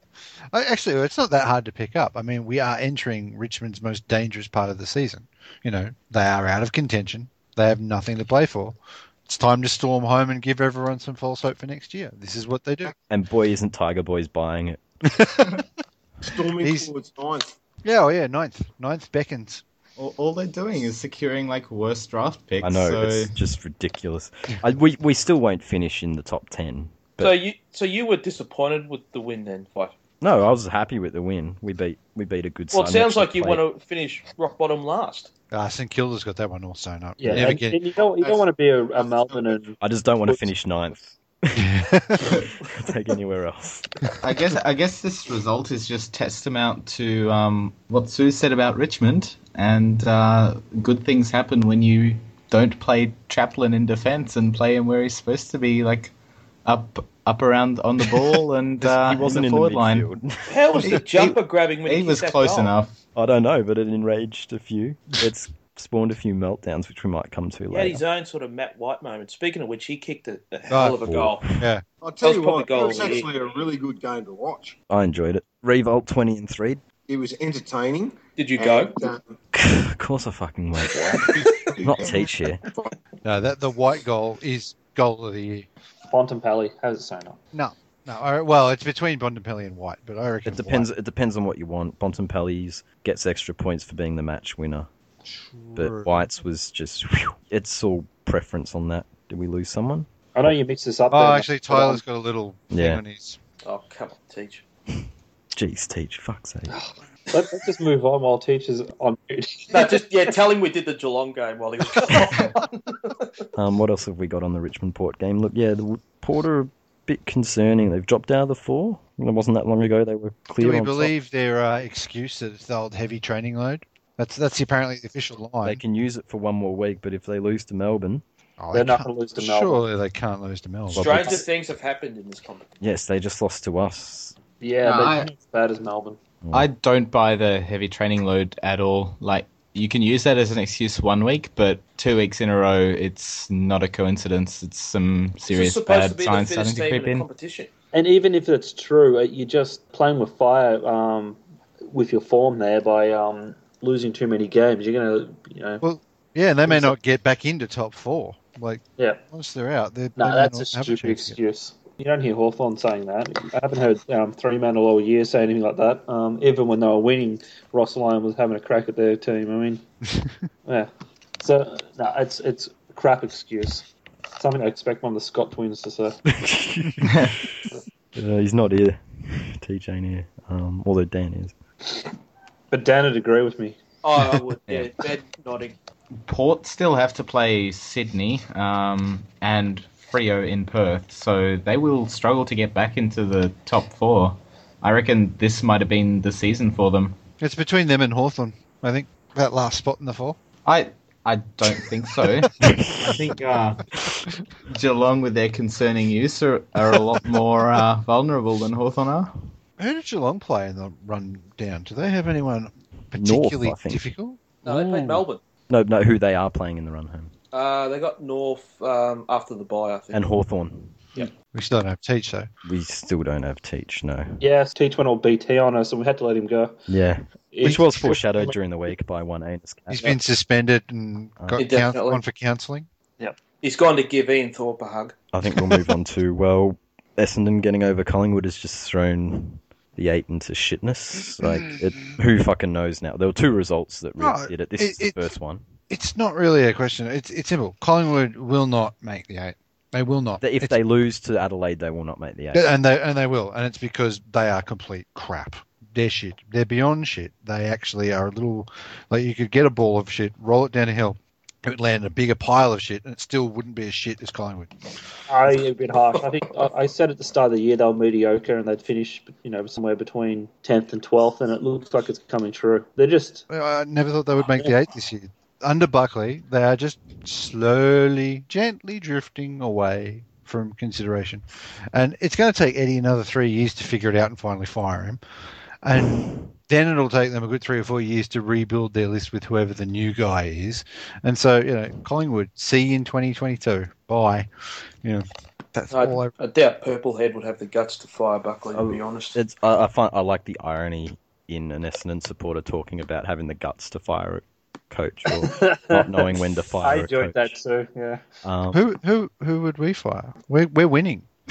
Actually, it's not that hard to pick up. I mean, we are entering Richmond's most dangerous part of the season. You know, they are out of contention. They have nothing to play for. It's time to storm home and give everyone some false hope for next year. This is what they do. And boy, isn't Tiger Boys buying it. Storming He's- towards ninth. Yeah, oh yeah, ninth, ninth beckons. all, all they're doing is securing like worst draft picks. I know so- uh, it's just ridiculous. I, we we still won't finish in the top ten. But- So you, so you were disappointed with the win then, fight. No, I was happy with the win. We beat we beat a good. Well, it side. sounds like Actually you played- want to finish rock bottom last. Ah, St Kilda's got that one all sewn up. Yeah, Never and, get and you don't you don't want to be a, a Melbourne and I just don't want to finish ninth. it. Take anywhere else. I guess I guess this result is just testament to um, what Sue said about Richmond, and uh, good things happen when you don't play Chaplin in defence and play him where he's supposed to be, like up up around on the ball and uh, he wasn't in in the forward the line. midfield. How was the He- jumper grabbing when he, He was kicked that close goal? enough. I don't know, but it enraged a few. It's spawned a few meltdowns, which we might come to He had later. his own sort of Matt White moment. Speaking of which, he kicked a, a hell of a Oh. goal. I'll tell was probably you what, it was goal of the actually a really good game to watch. I enjoyed it. Revolt twenty and three. It was entertaining. Did you go? and, um, of course, I fucking went. Not teach here. no, that the white goal is goal of the year. Fontempelli has it sewn up. No, I, well, it's between Bontempelli and White, but I reckon It depends. White. It depends on what you want. Bontempelli's gets extra points for being the match winner, True. but White's was just. Whew, it's all preference on that. Did we lose someone? I know you mix this up. Oh, there, actually, but, um, Tyler's got a little thing Yeah. on his. Oh, come on, teach. Jeez, teach. Fuck's sake. Let, let's just move on while teachers on mute. No, just yeah. Tell him we did the Geelong game while he was. Um, what else have we got on the Richmond Port game? Look, yeah, the Port are a bit concerning. They've dropped out of the four. It wasn't that long ago they were clear. Do we on top. believe their uh, excuse that it's the old heavy training load? That's that's apparently the official line. they can use it for one more week? But if they lose to Melbourne, Oh, They're they not can't- going to lose to Melbourne. Surely they can't lose to Melbourne. Stranger things have happened in this competition. yes, they just lost to us. Yeah, No, but I- not as bad as Melbourne. I don't buy the heavy training load at all. Like you can use that as an excuse one week, but two weeks in a row, it's not a coincidence. It's some This is serious supposed bad to be the signs starting fittest to team in creep the in. competition. And even if it's true, uh, you're just playing with fire um, with your form there by um, losing too many games. You're going to, you know, Yeah, and they may not get back into top four. Like, Yeah. once they're out, they're no, they may that's not a have stupid chance yet. excuse. You don't hear Hawthorn saying that. I haven't heard um, Three Mantle all year say anything like that. Um, even when they were winning, Ross Lyon was having a crack at their team. I mean, yeah. So, no, it's it's a crap excuse. Something I expect one of the Scott twins to say. Uh, he's not here. TJ ain't here. Um, although Dan is. But Dan would agree with me. Oh, I would. Yeah. Yeah, bed nodding. Port still have to play Sydney um, and Frio in Perth, so they will struggle to get back into the top four. I reckon this might have been the season for them. It's between them and Hawthorn. I think, that last spot in the four. I I don't think so. I think uh, Geelong, with their concerning use, are, are a lot more uh, vulnerable than Hawthorn are. Who did Geelong play in the run down? Do they have anyone particularly I think. difficult? No, they played Ooh. Melbourne. No, no, who they are playing in the run home. Uh, they got North um, after the bye, I think. And Hawthorn. We still don't have Teach though. We still don't have Teach, no. Yes, Teach went all BT on us, and we had to let him go. Yeah. Which He- was foreshadowed during the week by one anus cat. He's been suspended and Uh, got count- Indefinitely. gone for counselling. He's gone to give Ian Thorpe a hug. I think we'll move on to well, Essendon getting over Collingwood has just thrown the eight into shitness. Like, it, who fucking knows now? There were two results that really Mm. No, did it. This it- is the it- first one. It's not really a question. It's it's simple. Collingwood will not make the eight. They will not. That If It's- they lose to Adelaide, they will not make the eight. and they and they will, and it's because they are complete crap. They're shit. They're beyond shit. They actually are a little like you could get a ball of shit, roll it down a hill, it would land in a bigger pile of shit, and it still wouldn't be as shit as Collingwood. I a bit harsh. I think I, I said at the start of the year they were mediocre and they'd finish, you know, somewhere between tenth and twelfth, and it looks like it's coming true. They're just I I never thought they would make the eight this year. Under Buckley, they are just slowly, gently drifting away from consideration. And it's going to take Eddie another three years to figure it out and finally fire him. And then it'll take them a good three or four years to rebuild their list with whoever the new guy is. And so, you know, Collingwood, see you in 2022. Bye. You know, that's I, all I I doubt Purplehead would have the guts to fire Buckley, to be honest. It's I, I find I like the irony in an Essendon supporter talking about having the guts to fire a coach or not knowing when to fire I a enjoyed that coach. too. Yeah, Um, Who, who, who would we fire? We're, we're winning.